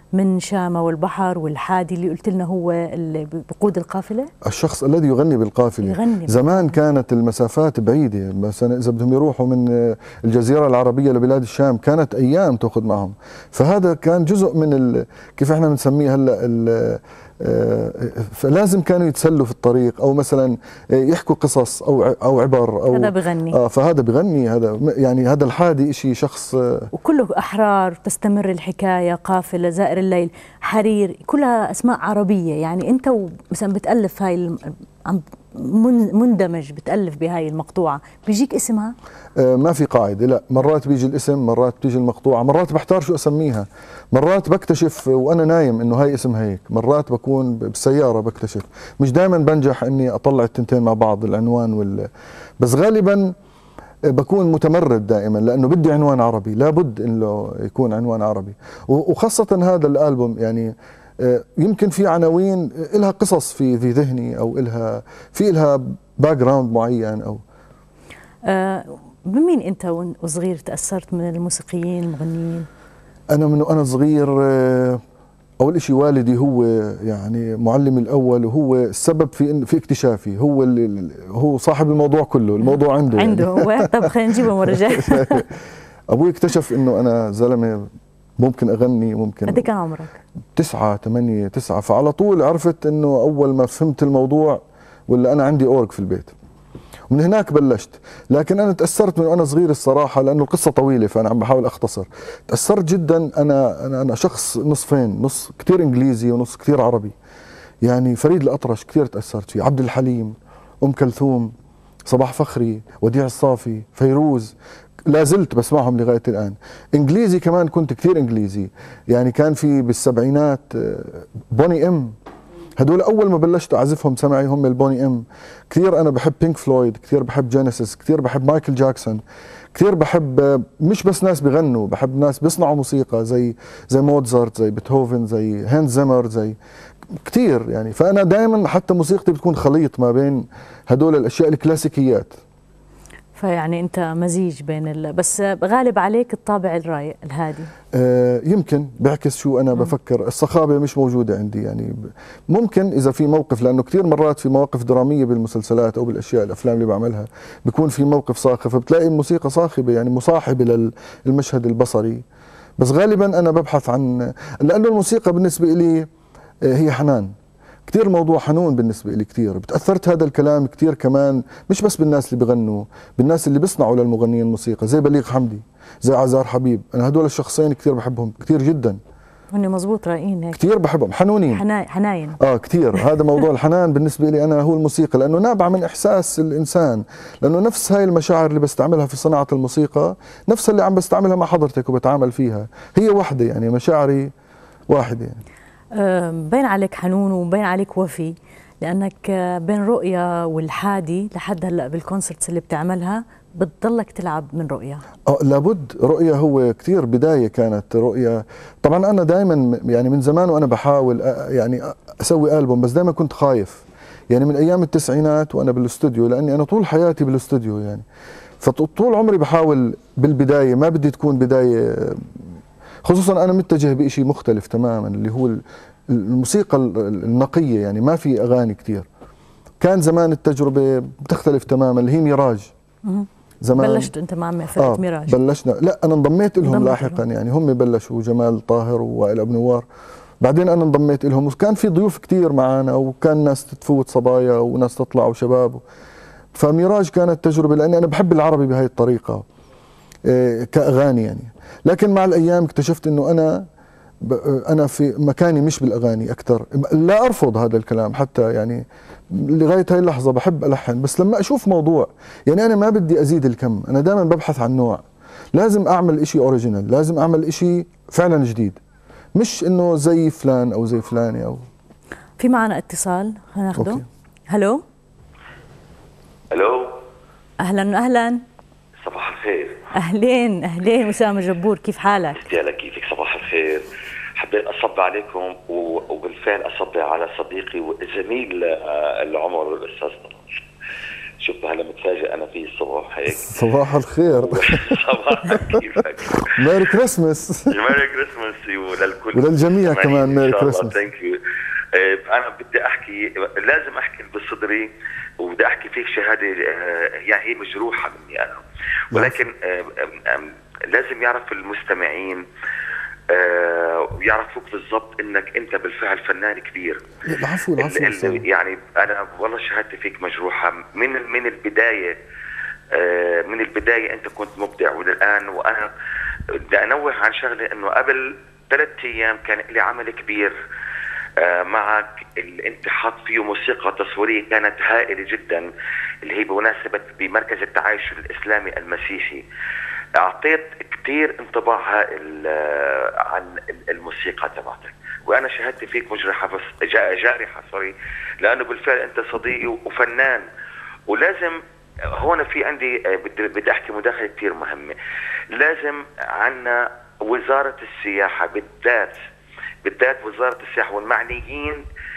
من شامة والبحر والحادي اللي قلت لنا هو اللي بقود القافلة؟ الشخص الذي يغني بالقافلة. يغني زمان كانت المسافات بعيدة. مثلا إذا بدهم يروحوا من الجزيرة العربية لبلاد الشام كانت أيام تأخذ معهم. فهذا كان جزء من ال... كيف إحنا بنسميه هلأ ال... آه، فلازم كانوا يتسلوا في الطريق أو مثلا آه، يحكوا قصص أو أو عبر أو هذا بغني. آه فهذا بغني هذا يعني هذا الحادي شيء شخص آه، وكله أحرار تستمر الحكاية قافلة زائر الليل حرير كلها أسماء عربية. يعني أنت مثلا بتألف هاي عم مندمج بتألف بهاي المقطوعة. بيجيك اسمها؟ آه، ما في قاعدة لا. مرات بيجي الاسم مرات بتيجي المقطوعة. مرات بحتار شو أسميها. مرات بكتشف وأنا نايم إنه هاي اسم هيك. مرات بكون بالسيارة بكتشف. مش دائما بنجح إني أطلع التنتين مع بعض العنوان وال. بس غالبا بكون متمرد دائما لأنه بدي عنوان عربي. لابد إنه يكون عنوان عربي. وخاصة هذا الألبوم يعني يمكن في عناوين لها قصص في في ذهني أو لها في لها باك جراوند معين أو. آه بمين أنت وصغير تأثرت من الموسيقيين المغنيين؟ أنا من وأنا صغير آه، أول شيء والدي هو يعني معلمي الأول وهو السبب في في اكتشافي. هو اللي هو صاحب الموضوع كله الموضوع عنده يعني. عنده. هو طب خلينا نجيبه جاية. أبوي اكتشف إنه أنا زلمة ممكن أغني ممكن قد إيه كان عمرك؟ تسعة ثمانية تسعة. فعلى طول عرفت إنه أول ما فهمت الموضوع ولا أنا عندي اورج في البيت. ومن هناك بلشت. لكن أنا تأثرت من وأنا صغير الصراحة لأنه القصة طويلة فأنا عم بحاول أختصر. تأثرت جدا أنا أنا أنا شخص نصفين نص كثير إنجليزي ونص كثير عربي. يعني فريد الأطرش كثير تأثرت فيه. عبد الحليم أم كلثوم صباح فخري وديع الصافي فيروز. لا زلت بسمعهم لغاية الآن. إنجليزي كمان كنت كثير إنجليزي. يعني كان في بالسبعينات آه، بوني إم. هدول أول ما بلشت أعزفهم سمعي هم البوني إم. كثير أنا بحب بينك فلويد كثير بحب جينيسيس كثير بحب مايكل جاكسون. كثير بحب آه، مش بس ناس بغنوا بحب ناس بيصنعوا موسيقى زي زي موتزارت زي بيتهوفن زي هانز زيمر زي كثير يعني. فأنا دائما حتى موسيقتي بتكون خليط ما بين هدول الأشياء الكلاسيكيات. فيعني أنت مزيج بين ال... بس غالب عليك الطابع الرايق الهادي. آه، يمكن بيعكس شو أنا بفكر. الصخابة مش موجودة عندي يعني. ممكن إذا في موقف لأنه كثير مرات في مواقف درامية بالمسلسلات أو بالأشياء الأفلام اللي بعملها بيكون في موقف صاخب فبتلاقي الموسيقى صاخبه يعني مصاحبة للمشهد البصري. بس غالبا أنا ببحث عن لأنه الموسيقى بالنسبة لي آه، هي حنان. كثير الموضوع حنون بالنسبة لي كثير بتأثرت هذا الكلام كثير كمان مش بس بالناس اللي بغنوا بالناس اللي بيصنعوا للمغنيين الموسيقى زي بليغ حمدي زي عزار حبيب. أنا هدول الشخصين كثير بحبهم كثير جدا. هن مزبوط رايقين هيك. كثير بحبهم حنونين. حناي حناين. آه كثير هذا موضوع الحنان بالنسبة لي أنا هو الموسيقى لأنه نابعة من إحساس الإنسان لأنه نفس هاي المشاعر اللي بستعملها في صناعة الموسيقى نفس اللي عم بستعملها مع حضرتك وبتعامل فيها. هي وحدة يعني مشاعري واحدة يعني. آه، مبين عليك حنون ومبين عليك وفي لأنك آه، بين رؤيا والحادي لحد هلأ بالكونسرتس اللي بتعملها بتضلك تلعب من رؤيا آه لابد. رؤية هو كثير بداية كانت رؤية. طبعا أنا دائما يعني من زمان وأنا بحاول أ- يعني أسوي ألبوم بس دائما كنت خايف. يعني من أيام التسعينات وأنا بالاستوديو لأني أنا طول حياتي بالاستوديو يعني. فطول عمري بحاول بالبداية ما بدي تكون بداية خصوصا أنا متجه بشيء مختلف تماما اللي هو ال- الموسيقى ال- النقية يعني ما في أغاني كثير كان زمان التجربة بتختلف تماما اللي هي ميراج. زمان بلشت أنت مع فرقة ميراج. بلشنا. لا أنا انضميت لهم لاحقا لهم. يعني هم بلشوا جمال طاهر ووائل أبو نوار. بعدين أنا انضميت لهم وكان في ضيوف كتير معنا وكان ناس تفوت صبايا وناس تطلع وشباب. فميراج كانت تجربة لأني أنا بحب العربي بهي الطريقة آه، كأغاني يعني. لكن مع الأيام اكتشفت إنه أنا أنا في مكاني مش بالأغاني أكثر لا أرفض هذا الكلام حتى يعني لغاية هاي اللحظة بحب ألحن. بس لما أشوف موضوع يعني أنا ما بدي أزيد الكم أنا دائما ببحث عن نوع. لازم أعمل إشي اوريجينال لازم أعمل إشي فعلا جديد. مش إنه زي فلان أو زي فلانة أو في معنا اتصال هناخده هلو؟ ألو أهلا أهلا صباح الخير. أهلين أهلين اسامه جبور كيف حالك؟ يا كيفك؟ صباح الخير. حبيت أصب عليكم وبالفعل أصب على صديقي وزميل آه، العمر الأستاذ شوف هلا متفاجئ أنا فيه الصبح هيك. صباح الخير. صباح كيفك؟ ميري كريسمس ميري كريسمس وللكل. وللجميع كمان ميري كريسمس ثانك يو أنا بدي أحكي لازم أحكي بصدري. وبدي أحكي فيك شهادة آه، يعني هي مجروحة مني أنا. ولكن لازم يعرف المستمعين آه، ويعرفوك بالضبط إنك أنت بالفعل فنان كبير. العفو العفو يعني أنا والله شهادتي فيك مجروحة. من من البداية آه، من البداية أنت كنت مبدع والآن وأنا بدي أنوه عن شغلة إنه قبل ثلاث أيام كان لي عمل كبير. آه، معك اللي انت حاط فيه موسيقى تصويرية كانت هائلة جدا اللي هي بمناسبة بمركز التعايش الإسلامي المسيحي. أعطيت كثير انطباع هائل آه، عن الموسيقى تبعتك. وأنا شهادتي فيك مجرحة بس جارحة سوري لأنه بالفعل أنت صديقي وفنان. ولازم هون في عندي آه، بدي أحكي مداخلة كثير مهمة. لازم عنا وزارة السياحة بالذات بالذات وزارة السياحة والمعنيين